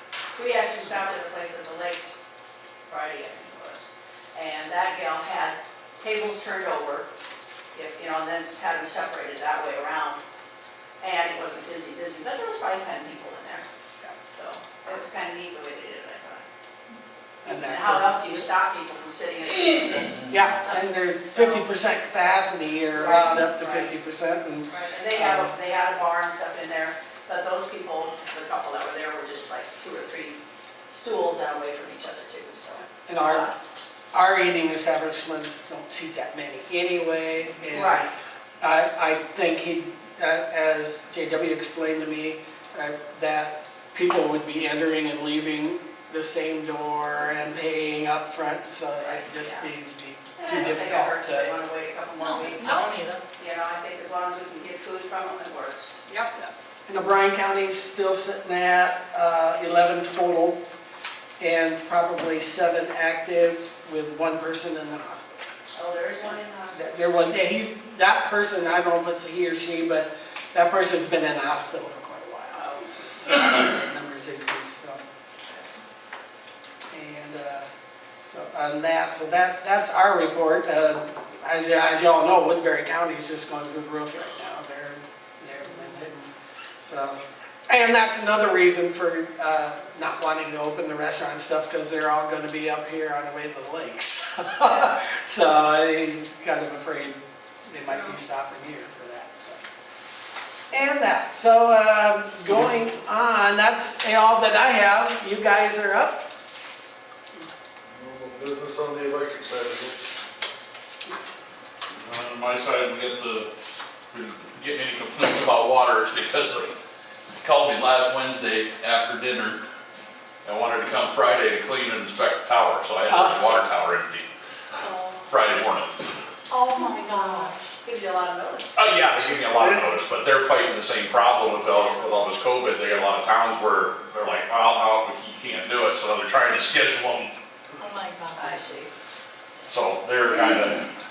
We actually stopped at a place at the lakes Friday, I think it was. And that gal had tables turned over, if, you know, and then had them separated that way around. And it wasn't busy, busy, but there was probably ten people in there. So it was kind of neat the way they did it, I thought. And that How doesn't- else do you stop people from sitting in? Yeah, and they're fifty percent capacity or not up to fifty percent and, And they had, a- they had a bar and stuff in there, but those people, the couple that were there were just like two or three stools out away from each other too, so. Uh, and our, our eating establishments don't see that many anyway. and Right, I, I think he, uh, as JW explained to me, uh, that people would be entering and leaving the same door and paying up front, so it'd just be be And I too don't think it difficult hurts if they to. want to wait a couple No, more weeks. no, neither. You know, I think as long as we can get food from them, it works. Yep. And O'Brien County's still sitting at uh, 11 total and probably seven active with one person in the hospital. Oh, there is one in the hospital. That- There was, yeah, he's, that person, I don't know if it's he or she, but that person's been in the hospital for quite a while. So, the Numbers increase, so. And, uh, so, on that, so that, that's our report. Uh, As, y- as y'all know, Woodbury County's just going through the roof right now, they're, they're, been hitting. so. And that's another reason for, uh, not wanting to open the restaurant stuff, because they're all gonna be up here on the way to the lakes. So he's kind of afraid they might be stopping here for that, so. And that, so um, going on, that's all that I have. You guys are up. Normal Business on the electric side of On my side, we get the, we get any complaints about water is because they called me last Wednesday after dinner and wanted to come Friday to clean and inspect the tower, so I had the water tower empty Friday morning. Oh my gosh. Gives you a lot of notice. Oh, yeah, they gave me a lot of notice, but they're fighting the same problem with all, with all this COVID. They got a lot of towns where they're like, well, no, you can't do it, so they're trying to schedule them. Oh I my gosh. see. So they're kind of,